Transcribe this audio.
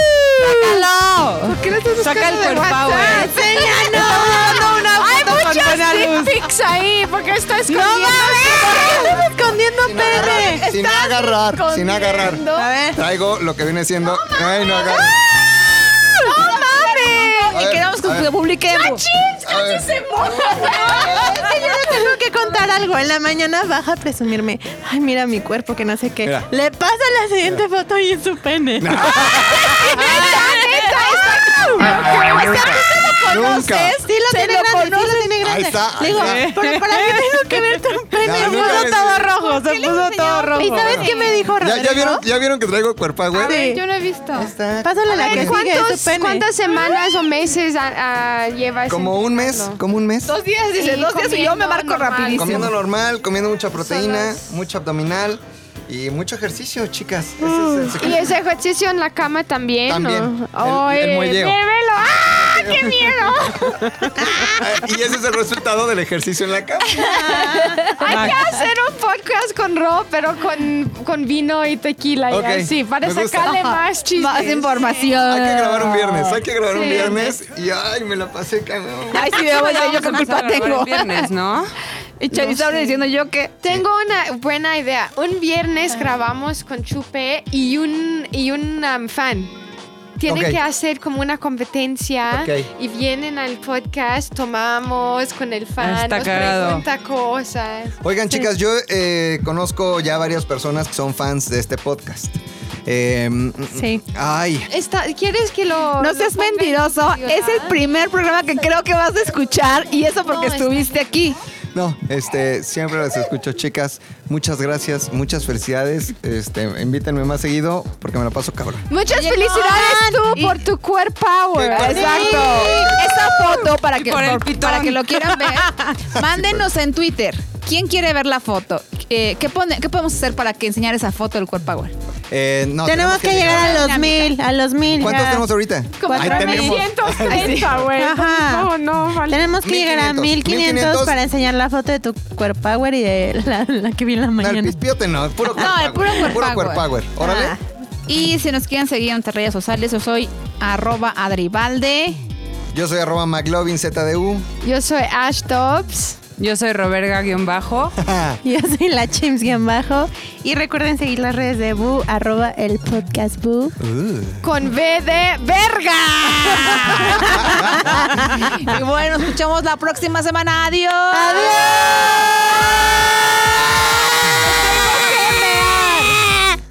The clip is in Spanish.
¡Sácalo! Saca el cuerpo, güey. ¡Enséñanos! Hay Foto con buena muchas luz. dick pics ahí, porque esto es ¡No mames! ¿Por qué estás escondiendo Sin pene? agarrar, sin agarrar, sin agarrar. A ver. Traigo lo que viene siendo. ¡Ay, no agarro! ¡No mames! A Y ver, quedamos a con ver. que publiquemos. Ah, A ver. Es que yo le tengo que contar algo. En la mañana baja a presumirme. Ay, mira mi cuerpo, que no sé qué. Mira. Le pasa la siguiente foto y es su pene. Ah, Nunca. Sí lo tiene grande, sí lo tiene grande. Ahí está, Le ahí digo, está. pero ¿para qué tengo que ver tu pene? Ya, Se nunca puso ves- todo rojo, se puso todo rojo. ¿Y sabes qué me dijo ¿Ya, Rodrigo? ya vieron, ¿Ya vieron que traigo cuerpo, güey? Sí. Yo no he visto. Pásale la que sigue, es ¿Cuántos- su pene. ¿Cuántas semanas o meses ah, ah, llevas? Como un mes, como un mes. Dos días, dice, Sí, dos días y yo me comiendo marco normal. rapidísimo. Comiendo normal, comiendo mucha proteína, Solas. mucho abdominal y mucho ejercicio, chicas. Ese es el ¿Y secreto. ese ejercicio en la cama también? También. ¿no? El- el Ay, muelleo. bébelo. ¡Ah, qué miedo! Ah, y ese es el resultado del ejercicio en la cama. Hay que hacer un podcast con Ro, pero con, con vino y tequila Ok, y así, para me gusta. sacarle más chistes. Más información. Hay que grabar un viernes, hay que grabar un Sí. viernes. Y ay, me la pasé cabrón. Ay, sí, me voy a yo qué culpa tengo. El viernes, ¿no? Y Chavis ahora diciendo yo que... Tengo una buena idea. Un Ah. viernes grabamos con Chupe y un, y un um, fan. Tienen Ok. que hacer como una competencia Ok. y vienen al podcast, tomamos con el fan, Ah, Está nos cagado. pregunta cosas. Oigan, chicas, yo eh, conozco ya varias personas que son fans de este podcast. Eh, mm, Sí. Ay, Está- ¿Quieres que lo.? lo No seas ponga en Ah. mentiroso, publicidad? es el primer programa que creo que vas a escuchar y eso porque No, está- estuviste aquí. No, este, siempre las escucho, chicas. Muchas gracias, muchas felicidades. Este, invítenme más seguido porque me la paso cabrón. Muchas Oye, felicidades no. tú por tu core power. Qué cool. Exacto. Esa foto para que, por el por- pitón. para que lo quieran ver. Mándenos en Twitter. ¿Quién quiere ver la foto? Eh, ¿qué, pone- ¿Qué podemos hacer para que enseñar esa foto del cuerpo agua? Eh, no, Tenemos que llegar a los dinámica. mil, a los mil. ¿Cuántos ya. tenemos ahorita? Como Ahí tenemos. 360, güey. Ajá. No, no, vale. Tenemos que llegar a 1500, 1500 para enseñar la foto de tu cuerpo power y de la, la que vi en la No, el mañana. pispiote no, es puro No, el puro cuerpower, cuerpower. cuerpower. Órale. Ah. Y si nos quieren seguir en nuestras redes sociales, yo soy arroba adribalde. Yo soy arroba McLovinZDU. Yo soy Ash Tops. Yo soy Roberga-bajo. Yo soy la Chims guión bajo. Y recuerden seguir las redes de Boo, arroba el podcast Boo. Uh. Con B de verga. Y bueno, nos escuchamos la próxima semana. Adiós. Adiós.